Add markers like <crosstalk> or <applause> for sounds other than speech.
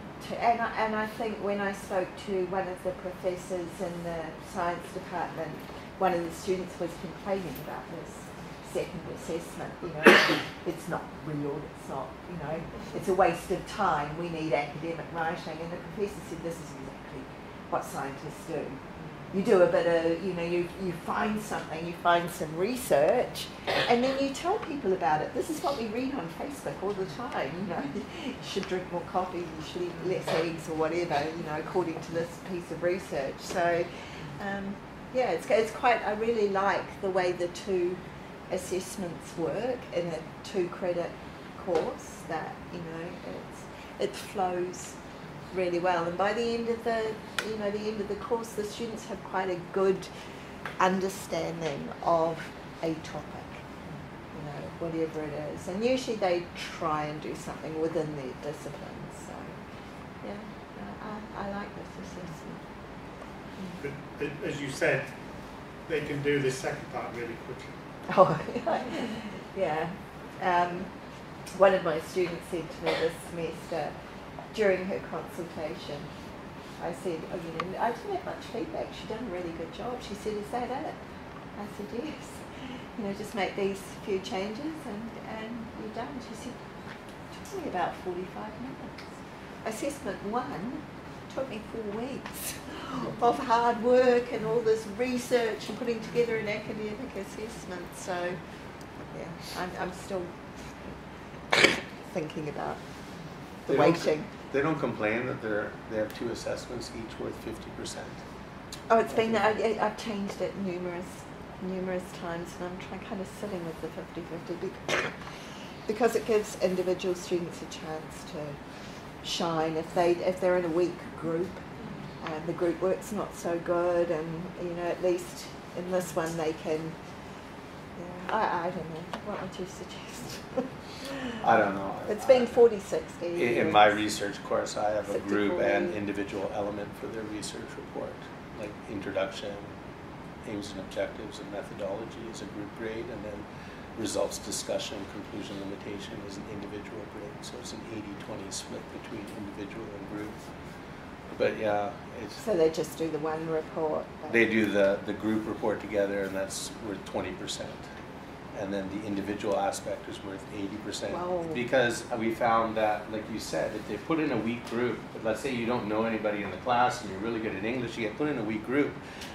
To, and, I, and I think when I spoke to one of the professors in the science department, one of the students was complaining about this. second assessment. You know, it's not real. It's not. You know, it's a waste of time. We need academic writing, and the professor said this is exactly what scientists do. You do a bit of, you know, you, you find something, you find some research, and then you tell people about it. This is what we read on Facebook all the time. You know, you should drink more coffee, you should eat less eggs, or whatever. You know, according to this piece of research. So. Um, yeah, it's, it's quite, I really like the way the two assessments work in a two credit course that, you know, it's, it flows really well. And by the end of the, you know, the end of the course, the students have quite a good understanding of a topic, you know, whatever it is. And usually they try and do something within their discipline. So, yeah, I, I like this assessment. But as you said, they can do this second part really quickly. <laughs> Oh, yeah. Um, one of my students said to me this semester during her consultation, I said, oh, you know, I didn't have much feedback. She'd done a really good job. She said, is that it? I said, yes. You know, just make these few changes and, and you're done. She said, it took me about 45 minutes. Assessment one took me four weeks <laughs> of hard work and all this research and putting together an academic assessment. So, yeah, I'm, I'm still thinking about the They don't- waiting. They don't complain that they're, they have two assessments, each worth fifty percent. Oh, it's been, I, I've changed it numerous, numerous times and I'm trying, kind of sitting with the 50-50 bec- <coughs> because it gives individual students a chance to shine. If they, if they're in a weak group and the group work's not so good and, you know, at least in this one they can, yeah, I, I don't know, what would you suggest? <laughs> I don't know. It's been 40-60. In, in my research course, I have a 60, group and individual element for their research report, like introduction, aims and objectives and methodology is a group grade, and then results discussion, conclusion, limitation is an individual grade. So it's an 80-20 split between individual and group. But yeah, it's, So they just do the one report? they do the, the group report together and that's worth twenty percent. And then the individual aspect is worth eighty percent. Wow. Because we found that, like you said, if they put in a weak group, but let's say you don't know anybody in the class and you're really good at English, you get put in a weak group,